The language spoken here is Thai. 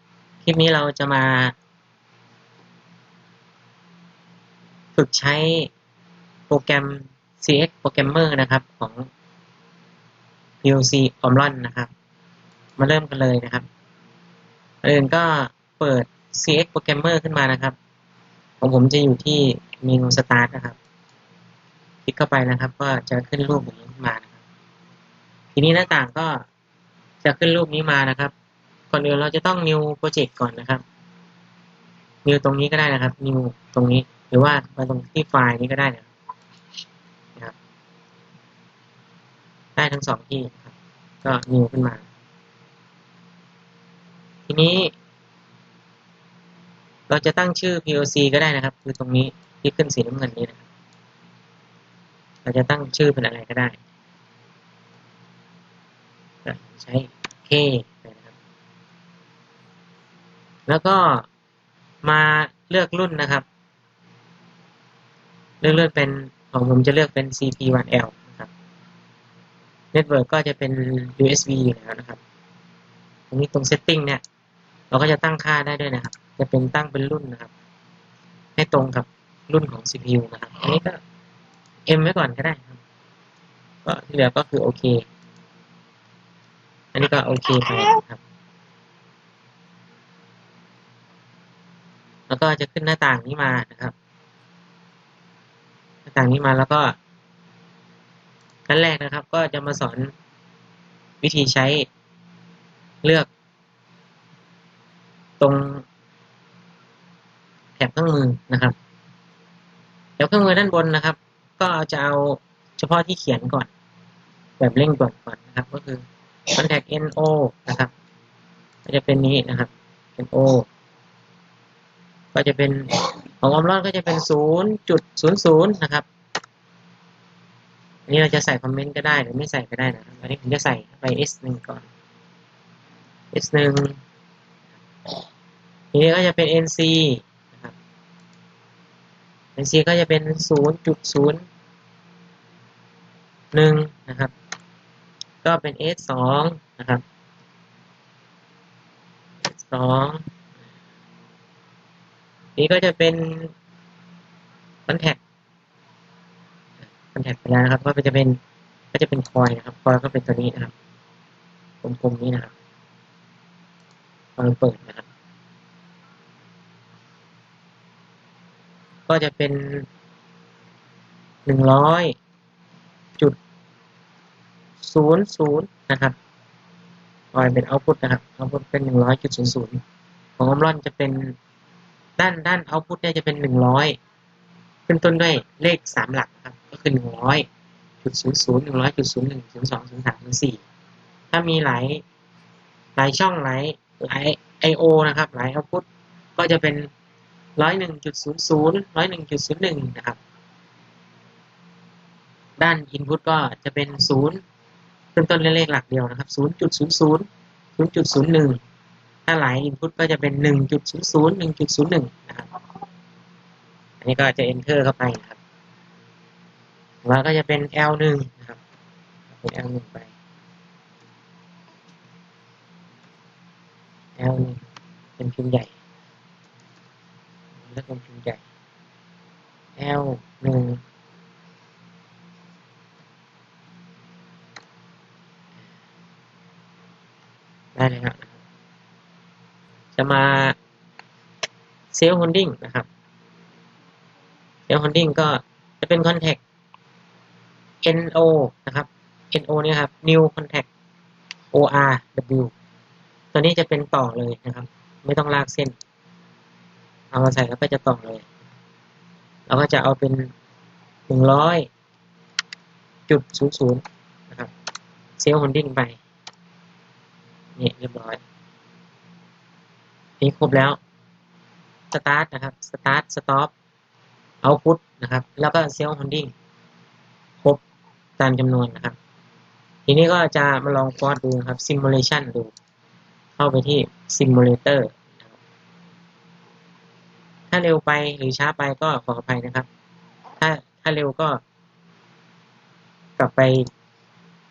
คลิปนี้เราจะมา ฝึกใช้โปรแกรม CX Programmer นะครับของ PLC Omron นะครับ มาเริ่มกันเลยนะครับก่อนอื่นก็เปิด CX Programmer ขึ้นมานะครับ ของผมจะอยู่ที่เมนู Start นะครับ คลิกเข้าไปนะครับ ก็จะขึ้นรูปอย่างนี้ขึ้นมานะครับ ทีนี้หน้าต่างก็จะขึ้นรูปนี้มานะครับ ก่อนอื่นเราจะต้อง new project ก่อนนะครับ new ตรงนี้ก็ได้นะครับ new ตรงนี้หรือว่ามาตรงที่ไฟล์นี้ก็ได้นะครับ ได้ทั้งสองที่ครับ ก็ new ขึ้นมา ทีนี้ เราจะตั้งชื่อ POC ก็ได้นะครับ คือตรงนี้ที่ขึ้นสีน้ำเงินนี้นะครับเราจะตั้งชื่อเป็นอะไรก็ได้ ใช้ K แล้วก็มาเลือกรุ่นนะครับ เลือกเลือกเป็นของผมจะเลือกเป็น CP1L นะครับ Network ก็จะเป็น USB อยู่แล้วนะครับตรงนี้ตรง Setting เนี่ย เราก็จะตั้งค่าได้ด้วยนะครับ จะเป็นตั้งเป็นรุ่นนะครับ ให้ตรงกับรุ่นของ CPU นะครับ อันนี้ก็ M ไว้ก่อนก็ได้ครับ ก็ที่เหลือก็คือโอเค อันนี้ก็โอเคไปนะครับ แล้วก็จะขึ้นหน้าต่างนี้มานะครับ หน้าต่างนี้มาแล้วก็ขั้นแรกนะครับ ก็จะมาสอนวิธีใช้เลือก ตรงแถบเครื่องมือนะครับแถบเครื่องมือด้านบนนะครับ ก็จะเอาเฉพาะที่เขียนก่อน แบบเร่งด่วนก่อนนะครับ ก็คือ contact no นะครับ ก็จะเป็นนี้นะครับ no ก็จะเป็นของออมร้อนก็จะเป็นศูนย์จุดศูนย์ศูนย์นะครับอันนี้เราจะใส่คอมเมนต์ก็ได้หรือไม่ใส่ก็ได้นะครับอันนี้ผมจะใส่ไป s หนึ่งก่อน s หนึ่งทีนี้ก็จะเป็น nc นะครับ nc ก็จะเป็นศูนย์จุดศูนย์หนึ่งนะครับ ก็เป็น s สองนะครับ s สอง นี้ก็จะเป็นคอนแทคคอนแทคไปแล้วนะครับ ก็จะเป็นก็จะเป็นคอยนะครับ คอยก็เป็นตัวนี้นะครับกลมๆนี้นะครับคอยเปิดนะครับ ก็จะเป็นหนึ่งร้อยจุดศูนย์ศูนย์นะครับคอยเป็นเอาพุตนะครับเอาพุตเป็นหนึ่งร้อยจุดศูนย์ศูนย์ของอมรอนจะเป็น ด้านด้านเอาพุตเนี่ยจะเป็นหนึ่งร้อยขึ้นต้นด้วยเลขสามหลักนะครับ ก็คือหนึ่งร้อยจุดศูนย์ศูนย์หนึ่งร้อยจุดศูนย์หนึ่งศูนย์สองศูนย์สามศูนย์สี่ถ้ามีหลายหลายช่องหลายหลายไอโอนะครับหลายเอาพุตก็จะเป็นร้อยหนึ่งจุดศูนย์ศูนย์ร้อยหนึ่งจุดศูนย์หนึ่งนะครับ ด้าน Input ก็จะเป็นศูนย์ขึ้นต้นด้วยเลขหลักเดียวนะครับศูนย์จุดศูนย์ศูนย์ศูนย์จุดศูนย์หนึ่ง ถ้าหลาย Input ก็จะเป็นหนึ่งจุดศูนย์ศูนย์หนึ่งจุดศูนย์หนึ่งนะครับ อันนี้ก็จะ Enter เข้าไปนะครับแล้วก็จะเป็น L หนึ่งนะครับเป็น L หนึ่งไป L หนึ่งเป็นพิมพ์ใหญ่แล้วเป็นพิมพ์ใหญ่ L หนึ่งได้เลยครับ จะมาเซลล์โฮลดิ้งนะครับเซลล์โฮลดิ้งก็จะเป็น contact no นะครับ no เนี่ยครับ new contact or w ตัวนี้จะเป็นต่อเลยนะครับ ไม่ต้องลากเส้น เอามาใส่แล้วก็จะต่อเลย เราก็จะเอาเป็นหนึ่งร้อยจุดศูนย์ศูนย์นะครับ เซลล์โฮลดิ้งไป นี่เรียบร้อย นี่ครบแล้ว start นะครับ start stop output นะครับ แล้วก็ self holding ครบตามจำนวนนะครับ ทีนี้ก็จะมาลองฟอร์ดดูครับ simulation ดู เข้าไปที่ simulator นะครับถ้าเร็วไปหรือช้าไปก็ขออภัยนะครับ ถ้าถ้าเร็วก็ กลับไป